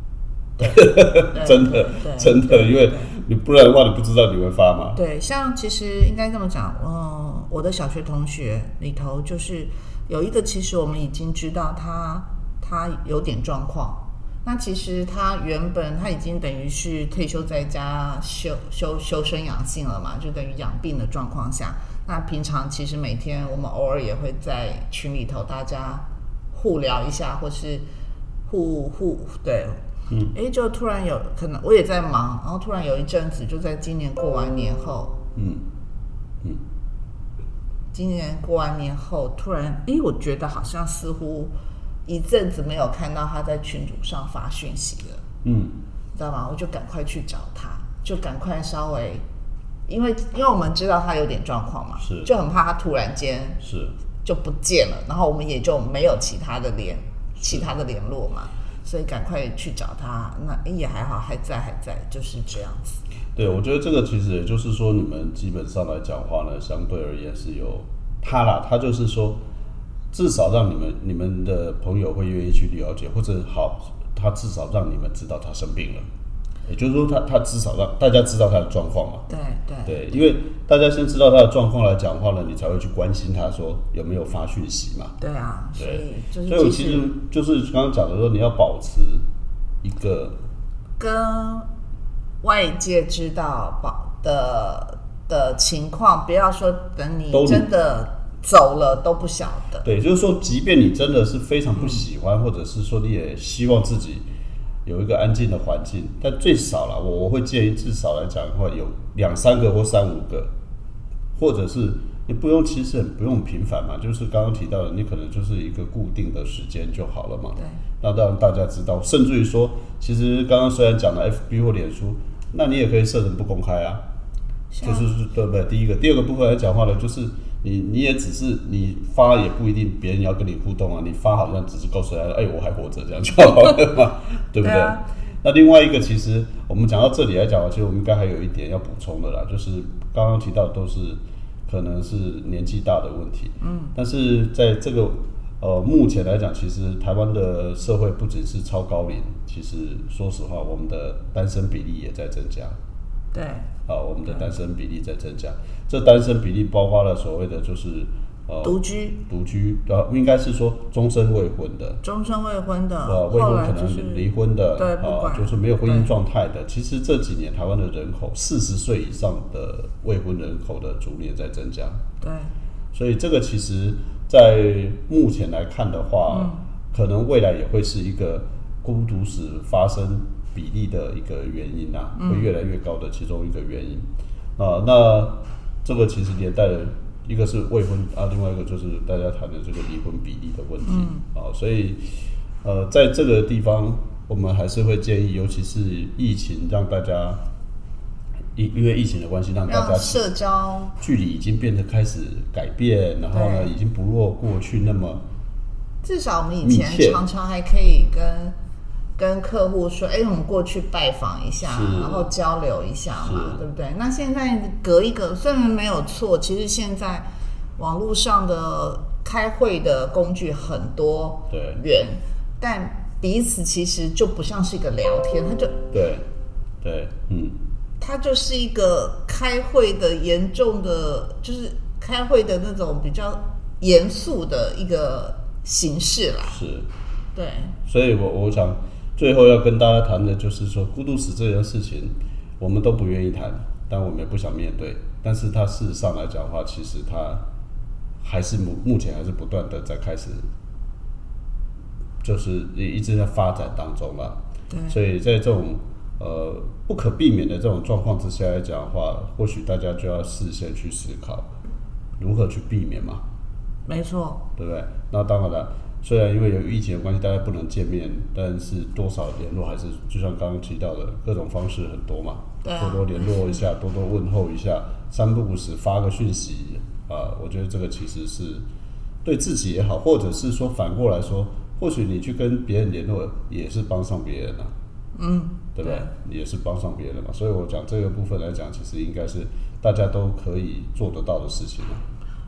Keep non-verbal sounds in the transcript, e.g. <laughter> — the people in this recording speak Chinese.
对真的 <laughs> 真的，因为你不然的话，你不知道你会发吗？对，像其实应该这么讲，嗯，我的小学同学里头就是有一个，其实我们已经知道他他有点状况。那其实他原本他已经等于是退休在家修修修身养性了嘛，就等于养病的状况下。那平常其实每天我们偶尔也会在群里头大家互聊一下，或是互互对，嗯，哎，就突然有可能我也在忙，然后突然有一阵子就在今年过完年后，嗯今年过完年后，突然，诶，我觉得好像似乎一阵子没有看到他在群组上发讯息了，嗯，知道吗？我就赶快去找他，就赶快稍微，因为因为我们知道他有点状况嘛，是就很怕他突然间是就不见了，然后我们也就没有其他的联其他的联络嘛，所以赶快去找他。那也还好，还在还在，就是这样子。对，我觉得这个其实也就是说，你们基本上来讲话呢，相对而言是有他啦，他就是说，至少让你们你们的朋友会愿意去了解，或者好，他至少让你们知道他生病了，也就是说他，他至少让大家知道他的状况嘛。对对对，因为大家先知道他的状况来讲话呢，你才会去关心他说有没有发讯息嘛。对啊，所对以就是所以我其实就是刚刚讲的说，你要保持一个跟外界知道保的的情况，不要说等你真的走了都不晓得。对，就是说，即便你真的是非常不喜欢，或者是说你也希望自己有一个安静的环境，但最少了，我我会建议至少来讲的话，有两三个或三五个，或者是你不用，其实很不用频繁嘛，就是刚刚提到的，你可能就是一个固定的时间就好了嘛。对，那让大家知道，甚至于说，其实刚刚虽然讲了 FB 或脸书，那你也可以设成不公开啊。像就是是对不对？第一个，第二个部分来讲话呢，就是你你也只是你发也不一定别人要跟你互动啊，你发好像只是告诉大家，哎，我还活着这样就好了嘛，对不对？对啊那另外一个，其实我们讲到这里来讲，其实我们应该还有一点要补充的啦，就是刚刚提到都是可能是年纪大的问题，嗯，但是在这个呃目前来讲，其实台湾的社会不仅是超高龄，其实说实话，我们的单身比例也在增加。对啊，我们的单身比例在增加。这单身比例包括了所谓的就是呃独居、独居，呃，应该是说终身未婚的，终身未婚的，呃，未婚可能离婚的，啊，对不管就是没有婚姻状态的。其实这几年台湾的人口四十岁以上的未婚人口的逐年在增加，对所以这个其实在目前来看的话，嗯可能未来也会是一个孤独死发生比例的一个原因啊，嗯会越来越高的其中一个原因啊。那这个其实连带的一个是未婚啊，另外一个就是大家谈的这个离婚比例的问题、嗯啊。所以呃，在这个地方，我们还是会建议，尤其是疫情让大家。因因为疫情的关系，让大家社交距离已经变得开始改变，然后呢，已经不若过去那么至少我们以前常常还可以跟跟客户说，哎，我们过去拜访一下，然后交流一下嘛，对不对？那现在隔一个，虽然没有错，其实现在网络上的开会的工具很多对远，但彼此其实就不像是一个聊天，他就对对，嗯，他就是一个开会的严重的，就是开会的那种比较严肃的一个形式啦。是。对，所以我我想最后要跟大家谈的就是说，孤独死这件事情，我们都不愿意谈，但我们也不想面对。但是它事实上来讲的话，其实它还是目目前还是不断的在开始，就是一直在发展当中嘛。对所以在这种呃不可避免的这种状况之下来讲的话，或许大家就要事先去思考如何去避免嘛。没错，对不对？那当然了，虽然因为有疫情的关系，大家不能见面，但是多少联络还是就像刚刚提到的各种方式很多嘛，多多联络一下，多多问候一下，三不五时发个讯息啊，我觉得这个其实是对自己也好，或者是说反过来说，或许你去跟别人联络也是帮上别人啊，嗯，对不对？也是帮上别人嘛，所以我讲这个部分来讲，其实应该是大家都可以做得到的事情啊。